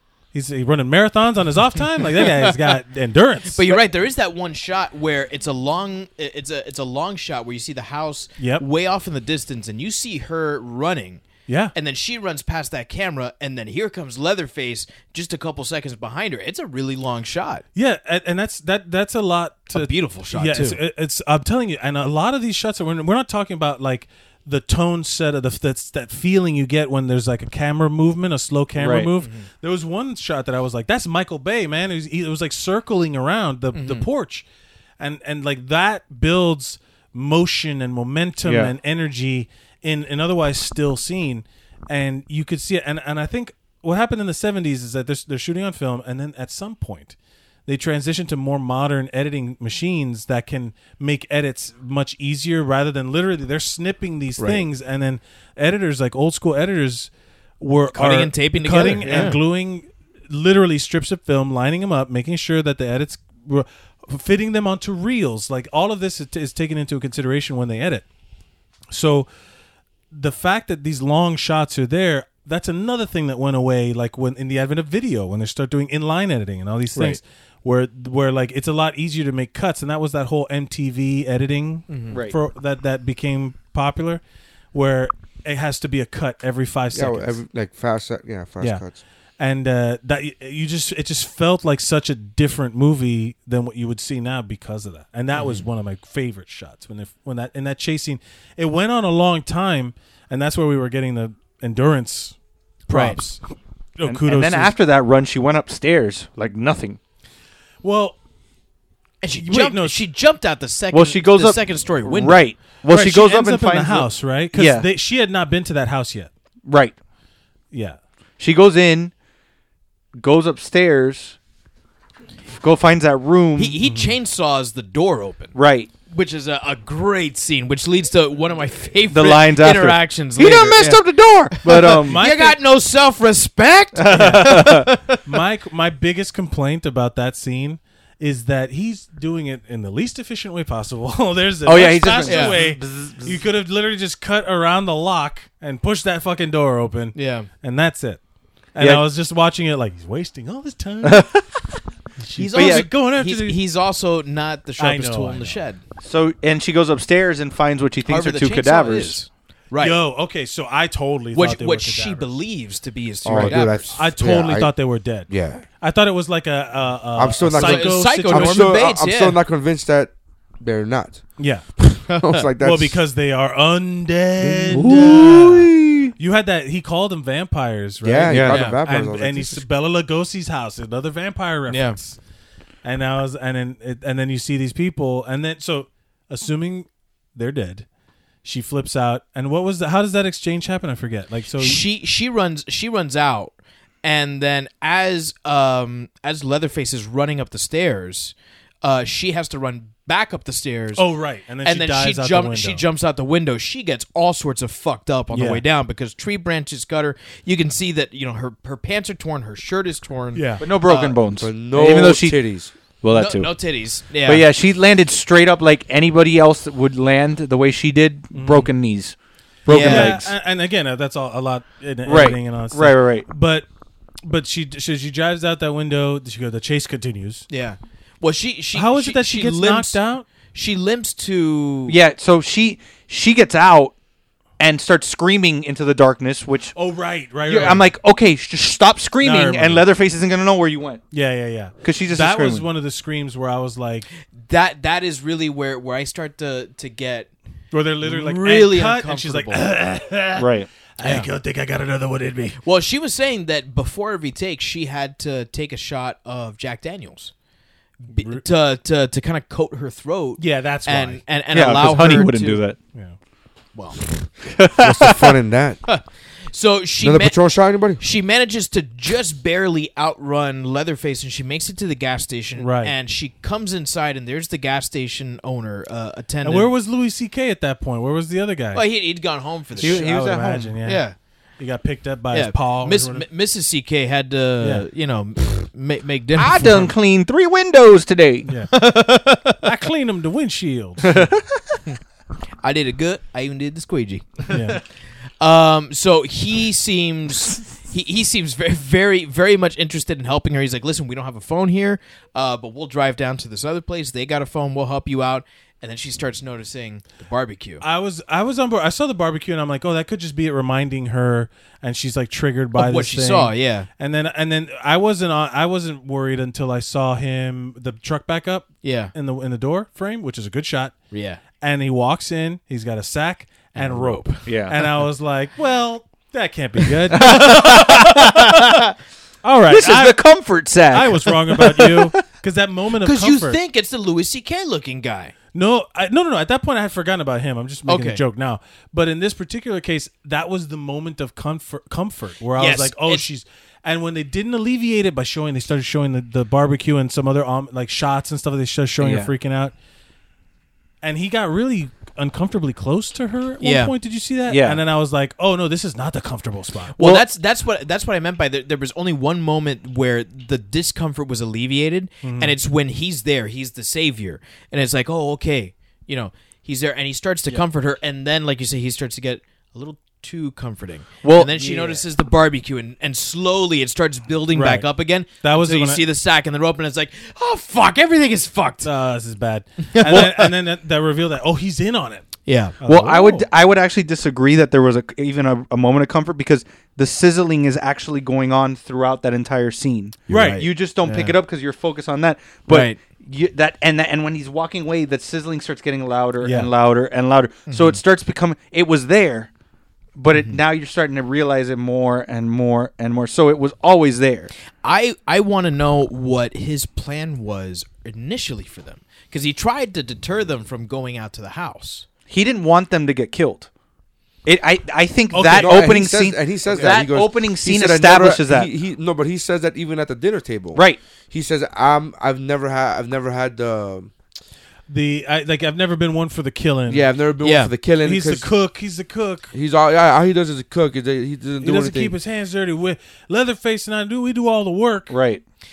He's he running marathons on his off time. Like that guy's got endurance. But you're right. There is that one shot where it's a long, it's a it's a long shot where you see the house Yep. way off in the distance, and you see her running. yeah, And then she runs past that camera, and then here comes Leatherface just a couple seconds behind her. It's a really long shot. Yeah, and, and that's that. That's a lot. To, A beautiful shot, yeah, too. It's, it's- I'm telling you, and a lot of these shots that we're we're not talking about like the tone set of the that's that feeling you get when there's like a camera movement, a slow camera Right. move. There was one shot that I was like, "That's Michael Bay, man." It was, he- it was like circling around the the porch, and and like that builds motion and momentum Yeah. and energy in an otherwise still scene, and you could see it. And and I think what happened in the '70s is that they're they're shooting on film, and then at some point, they transition to more modern editing machines that can make edits much easier rather than literally they're snipping these things, and then editors like old school editors were Cutting are and taping together, cutting yeah. and gluing literally strips of film, lining them up, making sure that the edits were fitting them onto reels. Like all of this is, is taken into consideration when they edit. So the fact that these long shots are there, that's another thing that went away. Like when in the advent of video, when they start doing inline editing and all these things, where where like it's a lot easier to make cuts, and that was that whole MTV editing Mm-hmm. Right. for that that became popular, where it has to be a cut every five yeah, seconds. every- like fast, uh, yeah, fast cuts. And uh, that y- you just it just felt like such a different movie than what you would see now because of that. And that was Mm-hmm. one of my favorite shots when they, when that in that chase scene. It went on a long time, and that's where we were getting the endurance props. Oh, And, kudos. and then to- after that run, she went upstairs like nothing. well, And she Wait, jumped. no, she jumped out the second. Well, she goes the up second story window. Right. Well, right, she goes up ends and in finds the house, right? Because Yeah. she had not been to that house yet. Right. Yeah, She goes in, goes upstairs, go finds that room. He Mm-hmm. he chainsaws the door open, right. which is a, a great scene, which leads to one of my favorite The lines after interactions. He done later. messed up the door. But um, My you fa- got no self respect. my my biggest complaint about that scene is that he's doing it in the least efficient way possible. There's a Oh, much yeah, he just- faster yeah. way. You could have literally just cut around the lock and pushed that fucking door open. Yeah. and that's it. And Yeah. I was just watching it like he's wasting all this time. He's But also yeah, going after he's, the- he's also not the sharpest know, tool I in know. the shed. so and she goes upstairs and finds what she thinks However, are the two chainsaw cadavers. is. Right. Yo, okay, so I totally What, thought they were what she cadavers. believes to be his two Oh, dude, cadavers. that's- I totally yeah, I- thought they were dead. Yeah. I thought it was like a, a, a I'm still a not psycho. convinced- Psycho, situation. I'm Norman still, Bates, I'm yeah. still not convinced that they're not. Yeah. I was like, that's well, because they are undead. You had that. He called them vampires, right? yeah, Yeah. yeah, Yeah. yeah. Vampires. And, I was like, and this he's is- Bella Lugosi's house, another vampire reference. And I was, and then, it, and then you see these people, and then so, assuming they're dead, she flips out. And what was the? How does that exchange happen? I forget. Like so, she she runs she runs out and then as um as leatherface is running up the stairs uh she has to run back up the stairs oh right, and then and she then she dies out the jumps window. she jumps out the window she gets all sorts of fucked up on Yeah. the way down because tree branches cut her you can see that you know her her pants are torn her shirt is torn Yeah, But no Uh, broken bones. but no Even though she, titties. well, that no, too. no titties yeah But yeah, she landed straight up like anybody else that would land the way she did. Broken knees, broken Mm-hmm. Yeah. yeah, legs. and, and again, uh, that's all a lot in Right. editing and all that stuff. Right, right, right. But, but she, she she drives out that window. She goes. The chase continues. yeah well she she How is it that she, gets limps, knocked out? she limps to Yeah. So she she gets out and starts screaming into the darkness, which Oh right, right. Yeah, right. I'm like, okay, sh- just stop screaming, remember. and Leatherface isn't gonna know where you went. yeah, yeah, yeah. 'Cause she just that was screamed. one of the screams where I was like, that that is really where where i start to to get where they're literally like really really cut, and she's like, uncomfortable. Right. I don't think I got another one in me. Well, she was saying that before every take, she had to take a shot of Jack Daniels b- to to, to kind of coat her throat. Yeah, that's and why. and, and Yeah, allow because Honey her wouldn't to- do that. Well, What's the fun in that? so she Another ma- patrol shot, anybody? she manages to just barely outrun Leatherface, and she makes it to the gas station. Right. and she comes inside, and there's the gas station owner uh, attendant. And where was Louis C.K. at that point? Where was the other guy? Well, he, he'd gone home for the He- show. he was I would at home. imagine, Yeah. yeah. he got picked up by Yeah, his paw. or Miss, M- whatever. Mrs. CK had to, Yeah. you know, make, make dinner. I for done him. cleaned three windows today. I cleaned him the windshield. I did it good. I even did the squeegee. yeah. Um, so he seems he, he seems very very very much interested in helping her. He's like, listen, we don't have a phone here, uh, but we'll drive down to this other place. They got a phone. We'll help you out. And then she starts noticing the barbecue. I was I was on board. I saw the barbecue and I'm like, oh, that could just be it reminding her, and she's like triggered by Of what this she thing. saw, yeah. And then and then I wasn't on. I wasn't worried until I saw him the truck back up. Yeah. In the in the door frame, which is a good shot. Yeah. And he walks in. He's got a sack and, rope. Yeah. And I was like, well, that can't be good. All right. This is I, the comfort sack. I was wrong about you because that moment of Because you comfort. think it's the Louis C.K. looking guy. No, I, no, no, no. At that point, I had forgotten about him. I'm just making Okay. a joke now. But in this particular case, that was the moment of comfort, comfort where I Yes, was like, "Oh, it- she's." And when they didn't alleviate it by showing, they started showing the, the barbecue and some other um, like shots and stuff. They started showing Yeah. her freaking out, and he got really uncomfortably close to her. At Yeah. one point, did you see that? Yeah. And then I was like, "Oh no, this is not the comfortable spot." Well, Well- that's that's what that's what I meant by there, there was only one moment where the discomfort was alleviated, Mm-hmm. and it's when he's there, he's the savior, and it's like, oh, okay, you know, he's there, and he starts to comfort her, and then, like you say, he starts to get a little too comforting. Well- and then she notices the barbecue, and, and slowly it starts building back Right. up again. That was until you when I- see the sack and the rope, and it's like, oh fuck, everything is fucked. Uh, this is bad. And then, and then that, that revealed that oh, he's in on it. yeah, well, I would Oh. I would actually disagree that there was a, even a, a moment of comfort because the sizzling is actually going on throughout that entire scene. Right. right. You just don't pick it up because you're focused on that. But Right. you, that and that, and when he's walking away, that sizzling starts getting louder Yeah. and louder and louder. So it Mm-hmm. starts becoming. It was there, but it now you're starting to realize it more and more and more. So it was always there. I I want to know what his plan was initially for them because he tried to deter them from going out to the house. He didn't want them to get killed. It, I, I think Okay. that No, and he opening says- scene and he says that that he goes- opening he scene said, "I never- establishes that. he- he- no, but he says that even at the dinner table, Right. He says, "I'm I've never had I've never had the The I, like I've never been one for the killing. yeah I've never been Yeah. one for the killing. He's the 'cause cook. He's the cook. He's all yeah, all he does is cook. He doesn't he doesn't He do doesn't anything. keep his hands dirty. With Leatherface and I do, we do all the work. right.